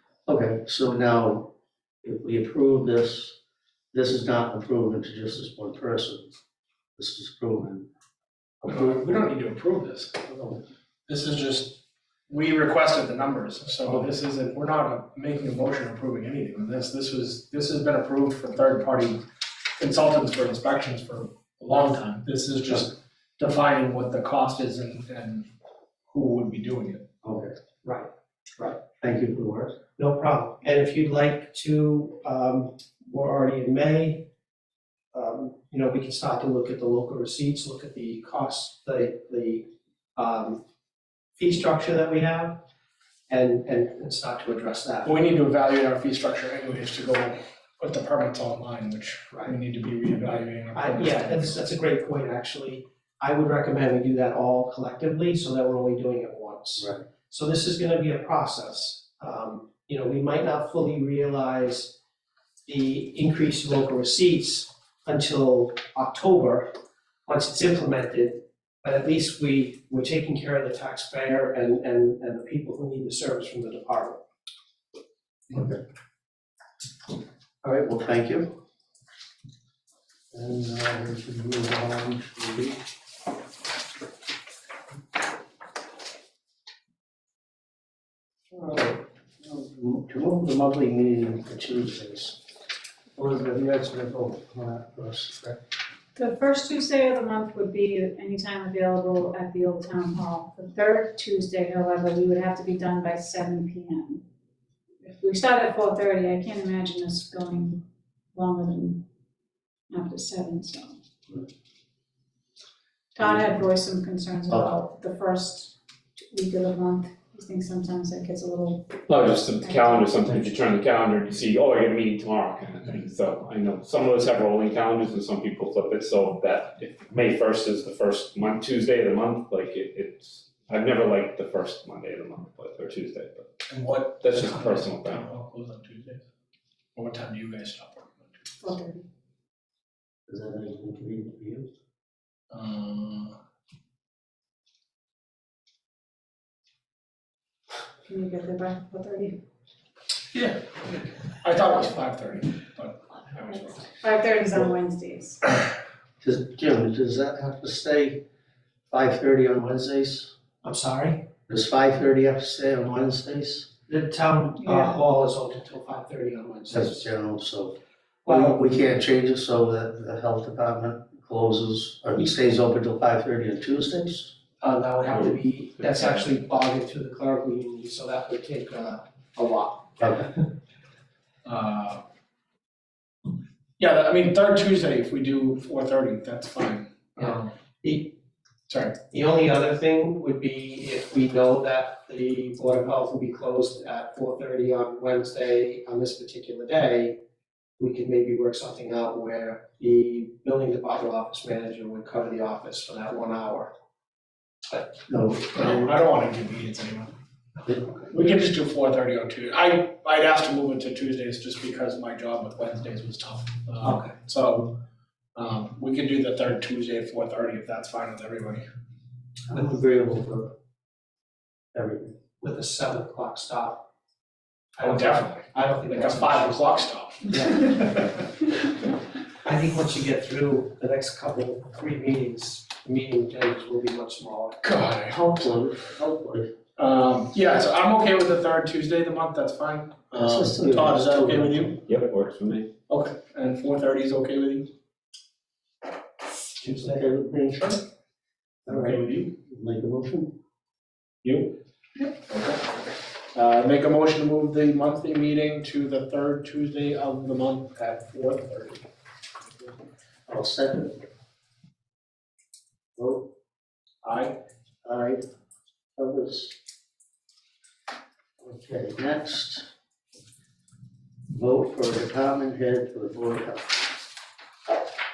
Okay, so now, if we approve this, this is not approving to just this one person. This is approving. We don't need to approve this. This is just, we requested the numbers, so this isn't, we're not making a motion approving anything on this. This was, this has been approved for third-party consultants for inspections for a long time. This is just defining what the cost is and, and who would be doing it. Okay. Right, right. Thank you for the work. No problem. And if you'd like to, um, we're already in May. Um, you know, we can start to look at the local receipts, look at the costs, the, the, um, fee structure that we have and, and, and start to address that. But we need to evaluate our fee structure anyways to go put the permits online, which we Right. need to be reevaluating. our I, yeah, that's, that's a great point, actually. I would recommend we do that all collectively so that we're only doing it once. Right. So this is gonna be a process. Um, you know, we might not fully realize the increased local receipts until October, once it's implemented. But at least we, we're taking care of the taxpayer and, and, and the people who need the service from the department. All right, well, thank you. And uh, we can move on to the. All right, um, To move the monthly meeting to Tuesdays. Elizabeth, you guys gonna go on that for us, correct? The first Tuesday of the month would be anytime available at the old town hall. The third Tuesday, however, we would have to be done by seven P M. If we start at four thirty, I can't imagine this going longer than after seven, so. Todd had voiced some concerns about the first week of the month. He thinks sometimes that gets a little, No, just the calendar, sometimes you turn the calendar and you see, oh, I got a meeting tomorrow kind of thing, so I know some of us have rolling calendars and some people flip it, so that if May first is the first mon- Tuesday of the month, like it it's, I've never liked the first Monday of the month, but or Tuesday, but And what? that's just a personal thing. Town hall closed on Tuesdays? Or what time do you guys stop working on Tuesdays? four thirty. Is that any inconvenient for you? Uh, Can you get there by four thirty? yeah, I thought it was five thirty, but I was wrong. Five thirty is on Wednesdays. Does, Jim, does that have to stay five thirty on Wednesdays? I'm sorry, Does five thirty have to stay on Wednesdays? the town uh, Yeah. hall is open until five thirty on Wednesdays. That's general, so we, Well, we can't change it so that the health department closes or stays open till five thirty on Tuesdays? Uh, that would have to Oh, be, that's actually bogged through the clerical union, so that would take, uh, a lot. Okay. Uh, Yeah, I mean, third Tuesday, if we do four thirty, that's fine. Um, The, Sorry, the only other thing would be if we know that the Board of Health will be closed at four thirty on Wednesday, on this particular day, we could maybe work something out where the building department office manager would cover the office for that one hour. No, I don't I don't wanna give meetings anymore. We can just do four thirty on Tuesday. I, I'd asked to move it to Tuesdays just because my job with Wednesdays was tough. Uh, Okay. So, um, we can do the third Tuesday at four thirty if that's fine with everybody. I'm agreeable for everything. With a seven o'clock stop. I Oh, don't, definitely, I don't think like a that's. five o'clock stop. I think once you get through the next couple, three meetings, meeting days will be much smaller. God, I Hopefully, hopefully. Um, yeah, so I'm okay with the third Tuesday of the month, that's fine. Uh, Um, It's just- Todd, is that okay with you? Yep, it works for me. Okay, and four thirty is okay with you? Tuesday, everything, sure. All right, Okay with you? make a motion. You? Okay. Uh, make a motion to move the monthly meeting to the third Tuesday of the month at four thirty. I'll second. Vote. Aye. Aye, others. Okay, next. Vote for a department head for the board of health.